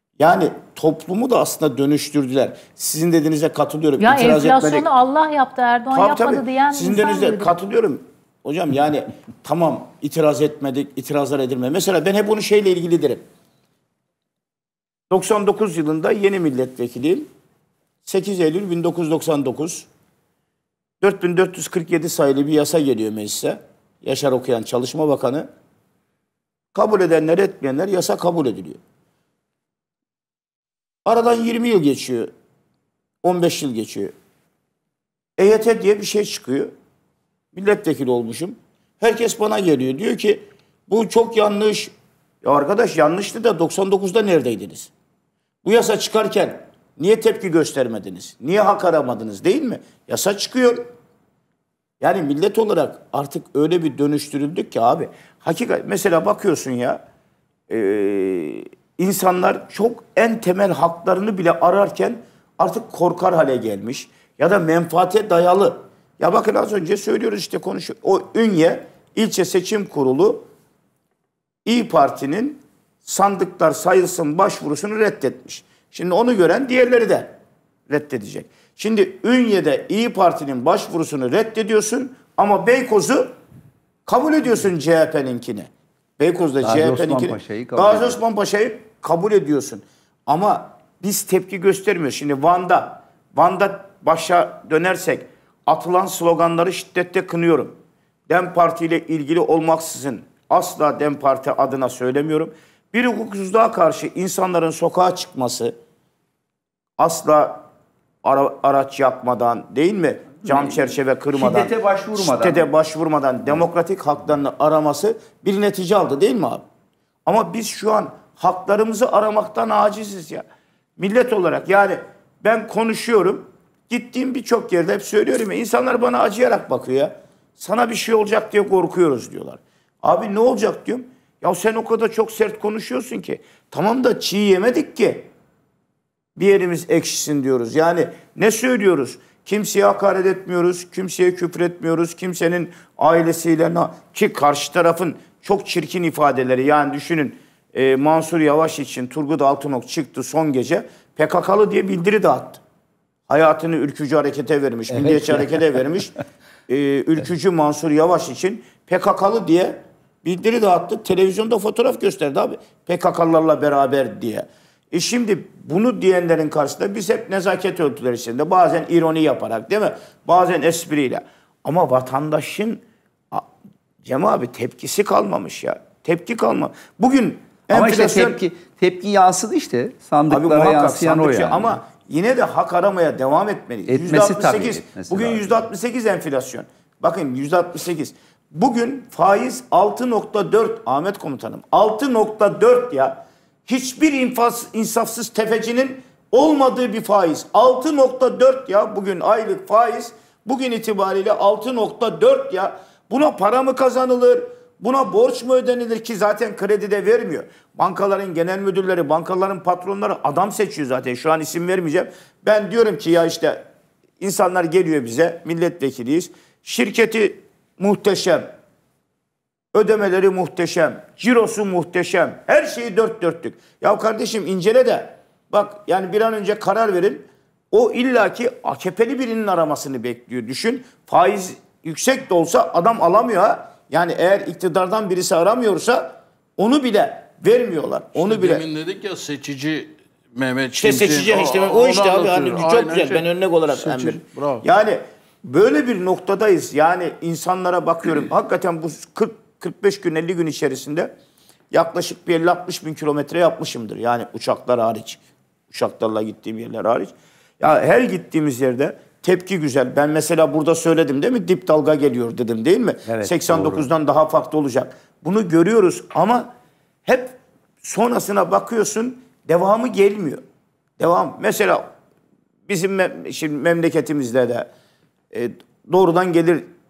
Yani toplumu da aslında dönüştürdüler. Sizin dediğinize katılıyorum. Ya İtiraz enflasyonu etmedik. Allah yaptı Erdoğan Tabii, yapmadı tabii. diyen Sizin dediğinize katılıyorum. Hocam yani tamam itiraz etmedik, itirazlar edilmedi. Mesela ben hep bunu şeyle ilgili derim. 99 yılında yeni milletvekiliyim. 8 Eylül 1999. 4447 sayılı bir yasa geliyor meclise. Yaşar Okuyan Çalışma Bakanı. Kabul edenler etmeyenler yasa kabul ediliyor. Aradan 20 yıl geçiyor. 15 yıl geçiyor. EYT diye bir şey çıkıyor. Milletvekili olmuşum. Herkes bana geliyor. Diyor ki bu çok yanlış. Ya arkadaş yanlıştı da 99'da neredeydiniz? Bu yasa çıkarken niye tepki göstermediniz? Niye hak aramadınız değil mi? Yasa çıkıyor. Yani millet olarak artık öyle bir dönüştürüldük ki abi. Hakikat mesela bakıyorsun ya e, insanlar çok en temel haklarını bile ararken artık korkar hale gelmiş. Ya da menfaate dayalı. Ya bakın az önce söylüyoruz işte konuşuyor. O Ünye ilçe seçim kurulu İyi Parti'nin sandıklar sayılsın başvurusunu reddetmiş. Şimdi onu gören diğerleri de reddedecek. Şimdi Ünye'de İyi Parti'nin başvurusunu reddediyorsun ama Beykoz'u kabul ediyorsun CHP'ninkini. Beykoz'da CHP'ninkini. Gazi. Osman Paşa'yı kabul ediyorsun. Ama biz tepki göstermiyoruz. Şimdi Van'da, Van'da başa dönersek atılan sloganları şiddetle kınıyorum. Dem Parti ile ilgili olmaksızın asla Dem Parti adına söylemiyorum. Bir hukuksuzluğa karşı insanların sokağa çıkması asla ara- araç yakmadan değil mi? Cam çerçeve kırmadan, Şiddete başvurmadan. şiddete başvurmadan demokratik haklarını araması bir netice aldı değil mi abi? Ama biz şu an haklarımızı aramaktan aciziz ya. Millet olarak yani ben konuşuyorum. Gittiğim birçok yerde hep söylüyorum ya insanlar bana acıyarak bakıyor ya. Sana bir şey olacak diye korkuyoruz diyorlar. Abi ne olacak diyorum. Ya sen o kadar çok sert konuşuyorsun ki. Tamam da çiğ yemedik ki bir yerimiz ekşisin diyoruz. Yani ne söylüyoruz? Kimseye hakaret etmiyoruz, kimseye küfür etmiyoruz, kimsenin ailesiyle ki karşı tarafın çok çirkin ifadeleri. Yani düşünün e, Mansur Yavaş için Turgut Altınok çıktı son gece PKK'lı diye bildiri dağıttı. Hayatını ülkücü harekete vermiş, milliyetçi harekete vermiş. E, ülkücü Mansur Yavaş için PKK'lı diye bildiri dağıttı. Televizyonda fotoğraf gösterdi abi. PKK'lılarla beraber diye. E şimdi bunu diyenlerin karşısında biz hep nezaket ölçüleri içinde bazen ironi yaparak değil mi? Bazen espriyle. Ama vatandaşın Cem abi tepkisi kalmamış ya. Tepki kalma. Bugün Ama işte enflasyon- tepki tepki yansıdı işte. Abi Sandıklara muhakkak yansıyan o sandıkçı yani. ama yine de hak aramaya devam etmeliyiz. Etmesi %68, tabii, etmesi Bugün lazım. %68 enflasyon. Bakın %68. Bugün faiz 6.4 Ahmet Komutanım. 6.4 ya. Hiçbir infaz, insafsız tefecinin olmadığı bir faiz. 6.4 ya bugün aylık faiz. Bugün itibariyle 6.4 ya. Buna para mı kazanılır? Buna borç mu ödenilir ki zaten kredi de vermiyor. Bankaların genel müdürleri, bankaların patronları adam seçiyor zaten. Şu an isim vermeyeceğim. Ben diyorum ki ya işte insanlar geliyor bize, milletvekiliyiz. Şirketi muhteşem. Ödemeleri muhteşem. Cirosu muhteşem. Her şeyi dört dörtlük. Ya kardeşim incele de. Bak yani bir an önce karar verin. O illaki AKP'li birinin aramasını bekliyor. Düşün faiz yüksek de olsa adam alamıyor ha. Yani eğer iktidardan birisi aramıyorsa onu bile vermiyorlar. Onu bile. Demin dedik ya seçici Mehmet İşte Şimşek, seçici işte o- o onu işte abi hani çok Aynen güzel şey. ben örnek olarak Seçici. Bravo. Yani böyle bir noktadayız. Yani insanlara bakıyorum. hakikaten bu 40 45 gün 50 gün içerisinde yaklaşık bir 50-60 bin kilometre yapmışımdır. Yani uçaklar hariç. Uçaklarla gittiğim yerler hariç. Ya her gittiğimiz yerde tepki güzel. Ben mesela burada söyledim değil mi? Dip dalga geliyor dedim değil mi? Evet, 89'dan daha farklı olacak. Bunu görüyoruz ama hep sonrasına bakıyorsun devamı gelmiyor. Devam. Mesela bizim mem- şimdi memleketimizde de e, doğrudan gelir